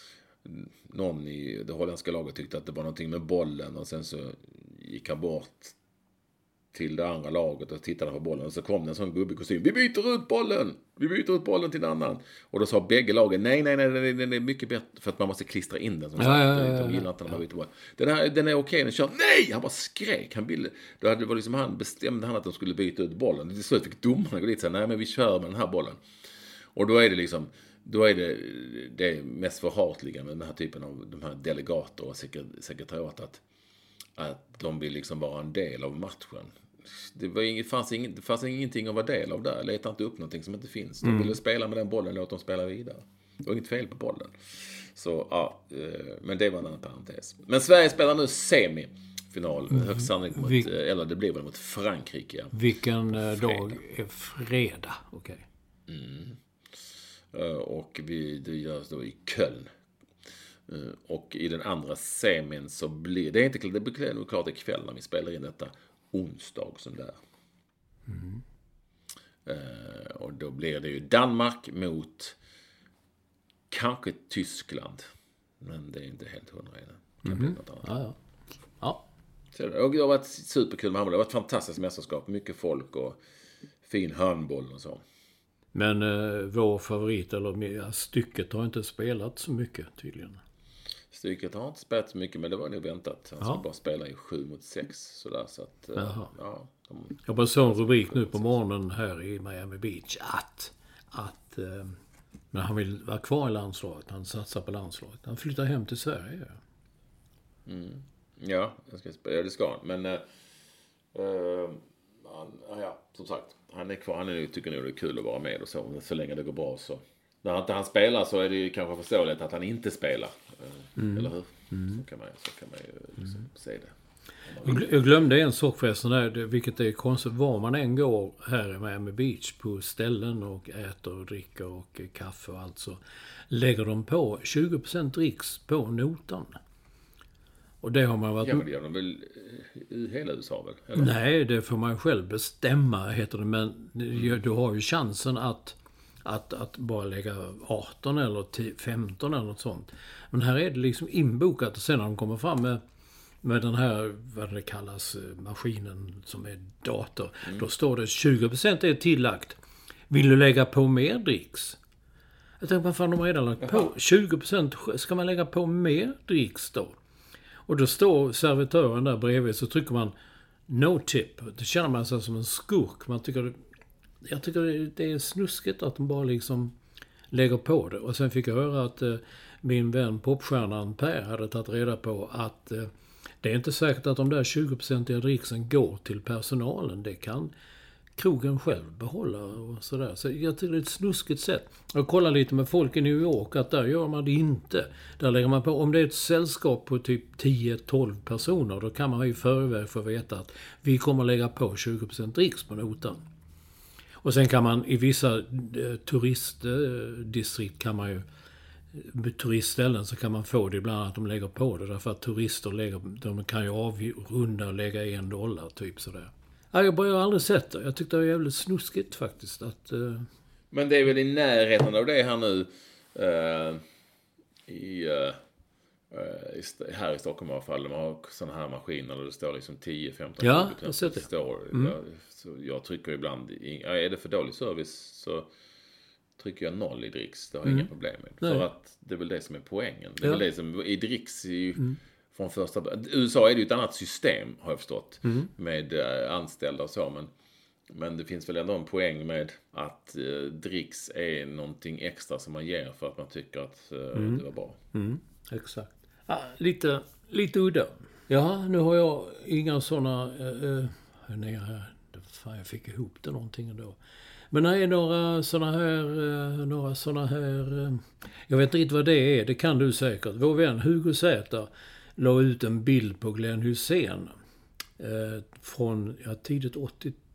någon i det holländska laget tyckte att det var någonting med bollen och sen så gick han bort till det andra laget och tittade på bollen och så kom det en sån gubbe i kostym. Vi byter ut bollen! Vi byter ut bollen till en annan. Och då sa bägge lagen nej, nej, nej, nej, den är mycket bättre. För att man måste klistra in den. Som Ja, ja, ja, De gillar inte när man byter boll. Den, här, den är okej, den kör. Nej! Han bara skrek. Han ville, då hade det var liksom han, bestämde han att de skulle byta ut bollen. Till slut fick domarna gå dit och säga nej men vi kör med den här bollen. Och då är det liksom, då är det det mest förhatliga med den här typen av de här delegater och sekre- sekretariat att, att de vill liksom vara en del av matchen. Det, var inget, fanns ingen, det fanns ingenting att vara del av där. Leta inte upp någonting som inte finns. De ville spela med den bollen, låt dem spela vidare. Det var inget fel på bollen. Så ja, eh, men det var en annan parentes. Men Sverige spelar nu semifinal, högst sannolikt mot, Vi- eh, eller det blir väl mot Frankrike. ja. Vilken eh, dag är fredag? Okej. Eh, Och vi, det görs då i Köln. Och i den andra semin så blir det är inte det blir klart ikväll när vi spelar in detta. Onsdag som det är. Eh, Och då blir det ju Danmark mot kanske Tyskland. Men det är inte helt hundra än. Det kan bli något annat. Ja, ja. Ja. Så det och det har varit superkul med handboll. Det har varit ett fantastiskt mästerskap. Mycket folk och fin handboll och så. Men eh, vår favorit, eller stycket, har inte spelat så mycket tydligen. Stycket har inte spelat så mycket, men det var nog väntat. Han skulle bara spela i 7 mot 6 sådär, så att... eh, Jaha. Ja, de, Jag bara såg en rubrik nu på morgonen här i Miami Beach att, att eh, men han vill vara kvar i landslaget. Han satsar på landslaget. Han flyttar hem till Sverige. ja, jag ska spela, ja, det ska han. Men... eh, eh, han, ja, ja, som sagt. Han är kvar. Han är, tycker nog det är kul att vara med och så, så länge det går bra så. När inte han spelar så är det ju kanske förståeligt att han inte spelar. eh, Eller hur? Så kan man, så kan man ju liksom se det. Jag gl- Jag glömde en sak förresten där, vilket är konstigt. Var man än går här i Miami Beach på ställen och äter och dricker och eh, kaffe och allt så lägger de på 20% dricks på notan. Och det har man varit... Ja, men det gör de väl i hela USA väl? Eller? Nej, det får man själv bestämma, heter det. Men du har ju chansen att, att, att bara lägga 18 eller 10, 15 eller något sånt. Men här är det liksom inbokat och sen när de kommer fram med, med den här, vad det kallas, eh, maskinen som är dator. Då står det 20% är tillagt. Vill du lägga på mer dricks? Jag tänkte, vad fan, de har redan lagt på 20%. Ska man lägga på mer dricks då? Och då står servitören där bredvid så trycker man No tip. Då känner man sig som en skurk. Man tycker, jag tycker det- är snuskigt att de bara liksom lägger på det. Och sen fick jag höra att eh, min vän popstjärnan Per hade tagit reda på att eh, det är inte säkert att de där 20-procentiga dricksen går till personalen. Det kan krogen själv behålla och sådär. Så jag tycker det är ett snuskigt sätt. Jag kollar lite med folk i New York att där gör man det inte. Där lägger man på, om det är ett sällskap på typ 10-12 personer, då kan man ju i förväg få veta att vi kommer lägga på 20% dricks på notan. Och sen kan man i vissa eh, turistdistrikt kan man ju eh, turistställen så kan man få det ibland att de lägger på det därför att turister lägger, de kan ju avrunda och lägga en dollar typ sådär. Jag har aldrig sett det. Jag tyckte det var jävligt snuskigt faktiskt att... uh... Men det är väl i närheten av det här nu. Uh, i, Uh här i Stockholm i alla fall. De har sådana här maskiner där det står liksom 10, 15, Ja, 20 jag det. Står, jag, så jag trycker ibland, är det för dålig service så trycker jag noll i dricks. Det har jag inga problem med. Mm. Nej. För att det är väl det som är poängen. Det är Ja. Mm. väl det som, i dricks är ju, från första. USA är det ju ett annat system har jag förstått. Mm. Med eh, anställda och så. Men, men det finns väl ändå en poäng med att eh, dricks är någonting extra som man ger för att man tycker att eh, Mm. det var bra. Exakt. Ja, lite, lite udda. Ja, nu har jag inga sådana... Uh, uh, nej, fan, jag fick ihop det någonting ändå. Men det är några sådana här... eh, några sådana här... eh, jag vet inte riktigt vad det är. Det kan du säkert. Vår vän Hugo Zäta la ut en bild på Glenn Hussein. eh, från ja, tidigt 80,